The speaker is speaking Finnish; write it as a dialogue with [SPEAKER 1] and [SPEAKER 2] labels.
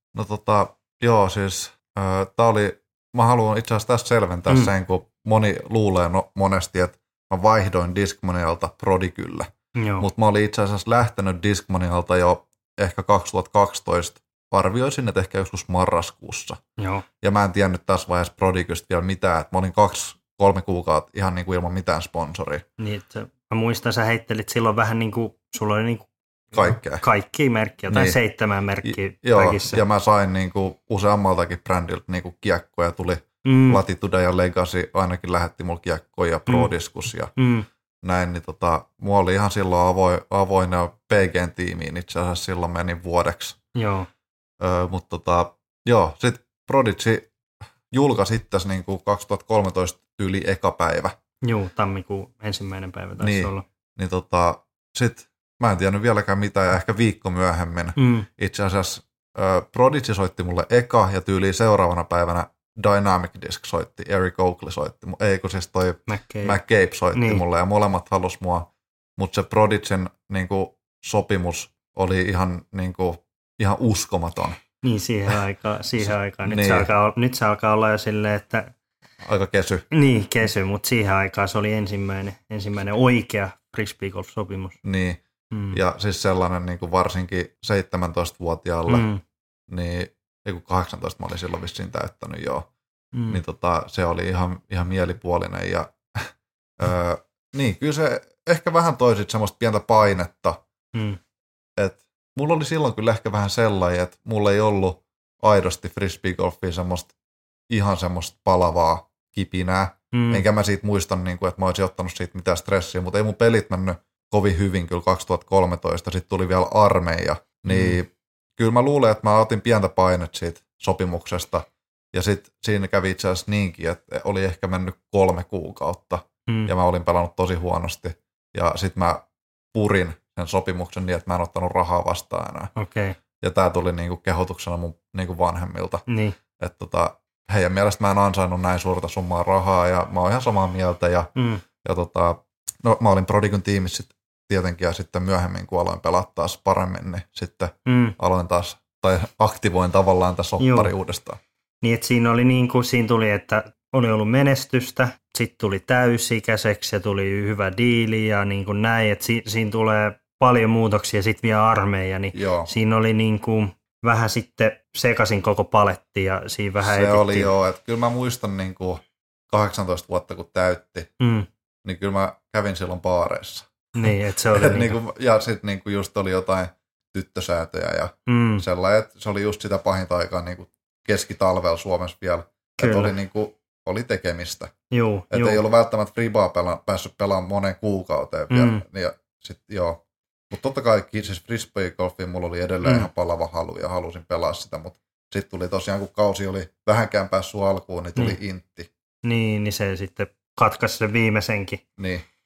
[SPEAKER 1] No tota, joo siis äh, tämä oli, mä haluan itse asiassa tässä selventää mm. sen, kun moni luulee no, monesti, että mä vaihdoin Discmanialta Prodigylle. Mutta mä olin itse asiassa lähtenyt Discmanialta jo ehkä 2012 arvioisin, että ehkä joskus marraskuussa. Joo. Ja mä en tiennyt tässä vaiheessa Prodigystä vielä mitään, että mä olin kaksi, kolme kuukautta ihan niin kuin ilman mitään sponsoria.
[SPEAKER 2] Niin, että mä muistan, sä heittelit silloin vähän niin kuin, sulla oli niin kuin
[SPEAKER 1] Kaikkea.
[SPEAKER 2] Kaikki merkkiä, tai niin. seitsemän merkkiä
[SPEAKER 1] Joo, väkissä. ja mä sain niin kuin useammaltakin brändiltä niin kuin kiekkoja, tuli mm. Latitude ja Legacy, ainakin lähetti mulle kiekkoja ja Prodiskus ja mm näin, niin tota, mulla oli ihan silloin avoin, avoin PGn tiimiin itse asiassa silloin meni vuodeksi.
[SPEAKER 2] Joo.
[SPEAKER 1] Öö, mutta tota, joo, sitten Prodigy julkaisi sitten niin kuin 2013 yli eka päivä.
[SPEAKER 2] Joo, tammikuun ensimmäinen päivä taisi
[SPEAKER 1] niin,
[SPEAKER 2] olla.
[SPEAKER 1] Niin tota, sit mä en tiennyt vieläkään mitä ja ehkä viikko myöhemmin mm. itse asiassa ö, Prodigy soitti mulle eka ja tyyliin seuraavana päivänä Dynamic Disc soitti, Eric Oakley soitti, ei kun siis toi
[SPEAKER 2] McCabe.
[SPEAKER 1] McCabe soitti
[SPEAKER 2] Niin.
[SPEAKER 1] mulle ja molemmat halus mua, mutta se Prodigyn niinku, sopimus oli ihan, niinku, ihan uskomaton.
[SPEAKER 2] Niin siihen aikaan, siihen aikaan. Nyt,
[SPEAKER 1] Niin.
[SPEAKER 2] se alkaa, nyt se alkaa olla jo silleen, että
[SPEAKER 1] Aika kesy.
[SPEAKER 2] niin kesy, mutta siihen aikaan se oli ensimmäinen, ensimmäinen oikea frisbee sopimus.
[SPEAKER 1] Niin.
[SPEAKER 2] Mm.
[SPEAKER 1] Ja siis sellainen niinku varsinkin 17-vuotiaalle,
[SPEAKER 2] mm.
[SPEAKER 1] niin kun 18 mä olin silloin vissiin täyttänyt joo,
[SPEAKER 2] Mm.
[SPEAKER 1] niin tota, se oli ihan, ihan mielipuolinen ja öö, niin, kyllä se ehkä vähän toi sit semmoista pientä painetta,
[SPEAKER 2] Mm.
[SPEAKER 1] että mulla oli silloin kyllä ehkä vähän sellainen, että mulla ei ollut aidosti frisbeegolfiin semmoista ihan semmoista palavaa kipinää,
[SPEAKER 2] Mm.
[SPEAKER 1] enkä mä siitä muista, niin kuin, että mä olisin ottanut siitä mitään stressiä, mutta ei mun pelit mennyt kovin hyvin kyllä 2013, sitten tuli vielä armeija, niin mm. kyllä mä luulen, että mä otin pientä painet siitä sopimuksesta, ja sitten siinä kävi itse asiassa niinkin, että oli ehkä mennyt kolme kuukautta,
[SPEAKER 2] Mm.
[SPEAKER 1] ja mä olin pelannut tosi huonosti, ja sitten mä purin sen sopimuksen niin, että mä en ottanut rahaa vastaan enää.
[SPEAKER 2] Okay.
[SPEAKER 1] Ja tää tuli niinku kehotuksena mun niinku vanhemmilta,
[SPEAKER 2] niin.
[SPEAKER 1] että tota, heidän mielestä mä en ansainnut näin suurta summaa rahaa, ja mä oon ihan samaa mieltä, ja
[SPEAKER 2] Mm.
[SPEAKER 1] ja tota, no mä olin Prodigyn tiimissä sit tietenkin ja sitten myöhemmin kun aloin pelata taas paremmin, niin sitten
[SPEAKER 2] Mm.
[SPEAKER 1] aloin taas, tai aktivoin tavallaan tässä oppari uudestaan.
[SPEAKER 2] Niin, että siinä oli niin kuin, siinä tuli, että oli ollut menestystä, sitten tuli täysikäiseksi ja tuli hyvä diili ja niin kuin näin, että si, siinä tulee paljon muutoksia, sitten vielä armeija, niin
[SPEAKER 1] Joo,
[SPEAKER 2] siinä oli niin kuin vähän sitten sekaisin koko paletti ja siinä vähän
[SPEAKER 1] se
[SPEAKER 2] etittiin.
[SPEAKER 1] oli joo, että kyllä mä muistan niin kuin 18 vuotta kun täytti,
[SPEAKER 2] Mm,
[SPEAKER 1] niin kyllä mä kävin silloin baareissa.
[SPEAKER 2] niin, että se oli
[SPEAKER 1] Et
[SPEAKER 2] niin
[SPEAKER 1] kuin, ja sitten niin kuin just oli jotain tyttösäätöjä ja
[SPEAKER 2] mm,
[SPEAKER 1] sellainen, että se oli just sitä pahinta aikaa niin kuin keskitalvella Suomessa vielä. Että oli, niin kuin, oli tekemistä.
[SPEAKER 2] juu,
[SPEAKER 1] Että
[SPEAKER 2] juu.
[SPEAKER 1] ei ollut välttämättä fribaa pela, päässyt pelaamaan moneen kuukauteen vielä.
[SPEAKER 2] Mm.
[SPEAKER 1] Ja sit, joo. Mutta totta kai siis frisbee-golfiin mulla oli edelleen
[SPEAKER 2] Mm.
[SPEAKER 1] ihan palava halu ja halusin pelaa sitä, mutta sitten tuli tosiaan, kun kausi oli vähänkään päässyt alkuun, niin tuli
[SPEAKER 2] Mm.
[SPEAKER 1] intti.
[SPEAKER 2] Niin, niin se sitten katkaisi sen viimeisenkin.
[SPEAKER 1] Niin,